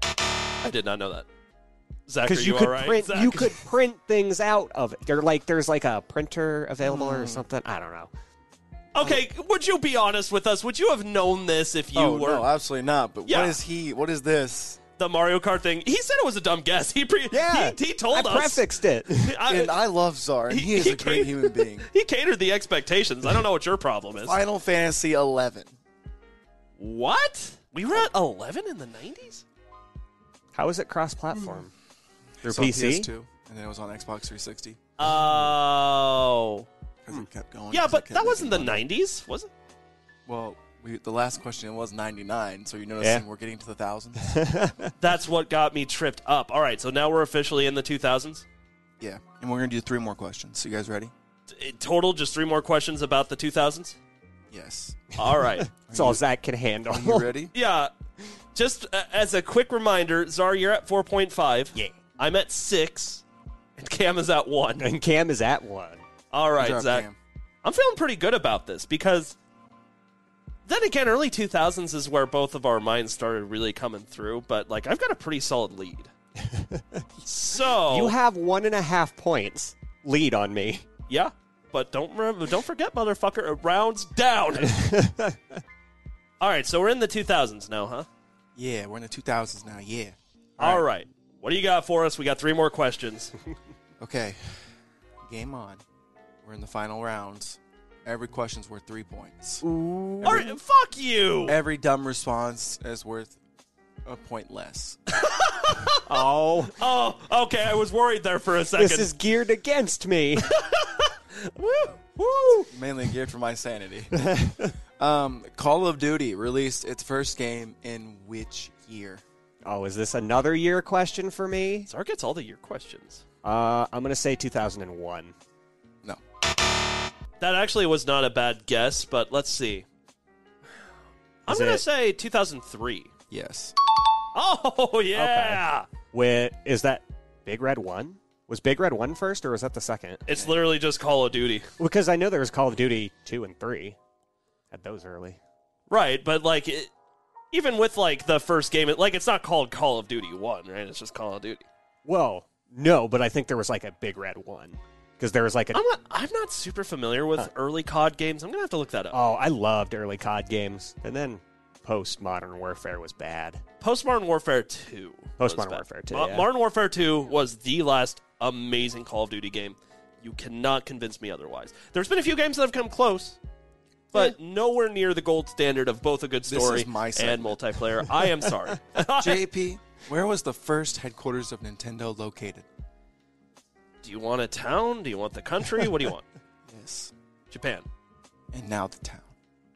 I did not know that. Zach, are Because you, you, could all right? print, Zach? you could print things out of it. They're like there's like a printer available Hmm. or something. I don't know. Okay, would you be honest with us? Would you have known this if you oh were no, absolutely not. But Yeah. what is he? What is this? the Mario Kart thing? He said it was a dumb guess. He pre- Yeah, he, he told I us. prefixed it. I- and I love Czar, and he, is he a great came- human being. he catered the expectations. I don't know what your problem is. Final Fantasy Eleven. What? We were at 11 in the 90s? How is it cross-platform? Hmm. Through It's on PC? PS2, and then it was on Xbox 360 Oh. because it kept going. Yeah, 'cause it but kept that wasn't the making money. 90s, was it? Well, we, the last question was 99, so you're noticing we're getting to the thousands. That's what got me tripped up. All right, so now we're officially in the 2000s. yeah, and we're gonna do three more questions. So you guys ready? T- Total, just three more questions about the 2000s? Yes. All right. That's all Zach can handle. Are you ready? Yeah. Just uh, as a quick reminder, Czar, you're at 4.5. Yeah. I'm at 6. And Cam is at 1. And Cam is at one. All right, job, Zach. Cam. I'm feeling pretty good about this because then again, early 2000s is where both of our minds started really coming through, but like I've got a pretty solid lead. so, You have one and a half points lead on me. yeah, but don't remember, don't forget, motherfucker, it rounds down. All right, so we're in the 2000s now, huh? Yeah, we're in the 2000s now. Yeah. All right. What do you got for us? We got three more questions. Okay. Game on. We're in the final rounds. Every question's worth three points. All right, fuck you. Every dumb response is worth a point less. Oh, Oh, okay. I was worried there for a second. this is geared against me. woo, woo. Mainly geared for my sanity. um, Call of Duty released its first game in which year? Oh, is this another year question for me? Czar gets all the year questions. Uh, I'm going to say 2001. No. That actually was not a bad guess, but let's see. I'm Is going to it- say 2003. Yes. Oh, yeah. With, is that Big Red 1? Was Big Red 1 first or was that the second? It's literally just Call of Duty. Because I know there was Call of Duty 2 and 3. Had those early. Right, but like it, even with like the first game, it, like it's not called Call of Duty 1, right? It's just Call of Duty. Well, no, but I think there was like a Big Red 1. Because there was like a. I'm not I'm not super familiar with early COD games. I'm going to have to look that up. Oh, I loved early COD games. And then post Modern Warfare was bad. Postmodern Warfare 2. was Postmodern bad. Warfare 2, Mo- yeah. Modern Warfare 2 was the last amazing Call of Duty game. You cannot convince me otherwise. There's been a few games that have come close, Eh. but nowhere near the gold standard of both a good This story is my and segment. multiplayer. I am sorry. JP, where was the first headquarters of Nintendo located? do you want a town? Do you want the country? What do you want? Yes. Japan. And now the town.